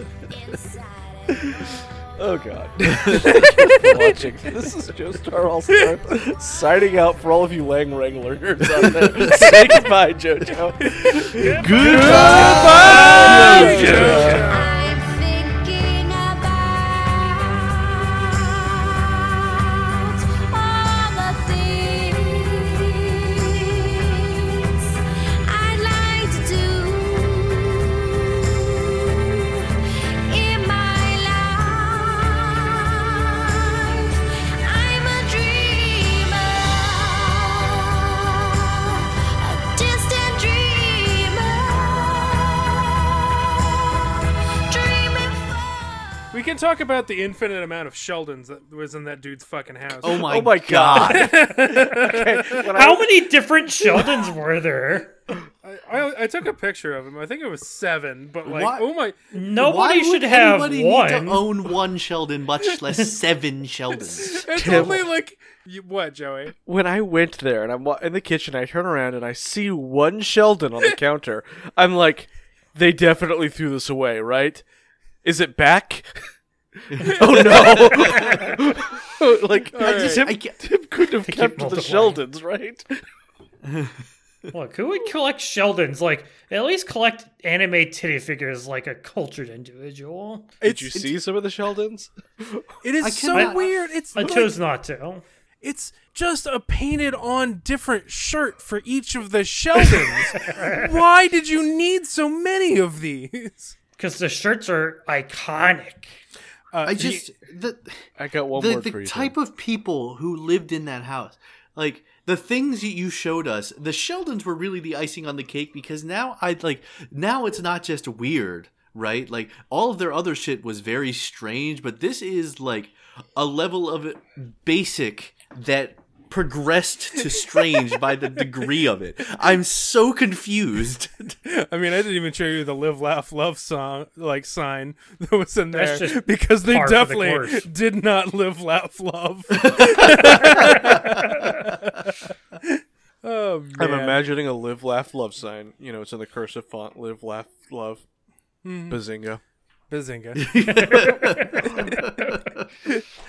oh god. Thank you for watching. This is Joe Star All Star signing out for all of you Lang Wranglers out there. Say goodbye, JoJo. Oh, Goodbye, JoJo. I'm thinking about all the things I'd like to do in my life. I'm a dreamer, a distant dreamer, dreaming for. We can talk about the infinite amount of Sheldons that was in that dude's fucking house. Oh my, Oh my god. How many different Sheldons were there? I, I took a picture of him. I think it was seven, but like, What? oh my, Nobody Why should would have anybody one. need to own one Sheldon, much less seven Sheldons? it's Terrible. only like you, what, Joey? when I went there and I'm wa- in the kitchen, I turn around and I see one Sheldon on the counter. I'm like, they definitely threw this away, right? Is it back? oh no! like right. Tim, I can't- Tim couldn't have kept the multiplying. Sheldons, right? Look, who would collect Sheldons? Like, at least collect anime titty figures like a cultured individual. Did you see some of the Sheldons? It is so cannot- weird. It's I like, chose not to. it's just a painted on different shirt for each of the Sheldons. Why did you need so many of these? Because the shirts are iconic. Uh, I just the I got one the, word for the you. type of people who lived in that house, like the things that you showed us. The Sheldons were really the icing on the cake because now I'd like now it's not just weird, right? Like all of their other shit was very strange, but this is like a level of basic that progressed to strange by the degree of it. I'm so confused. I mean, I didn't even show you the "Live, Laugh, Love" song like sign that was in there That's just because they par for the definitely course. did not live, laugh, love. oh man! I'm imagining a live, laugh, love sign. You know, it's in the cursive font. Live, laugh, love. Bazinga. Bazinga.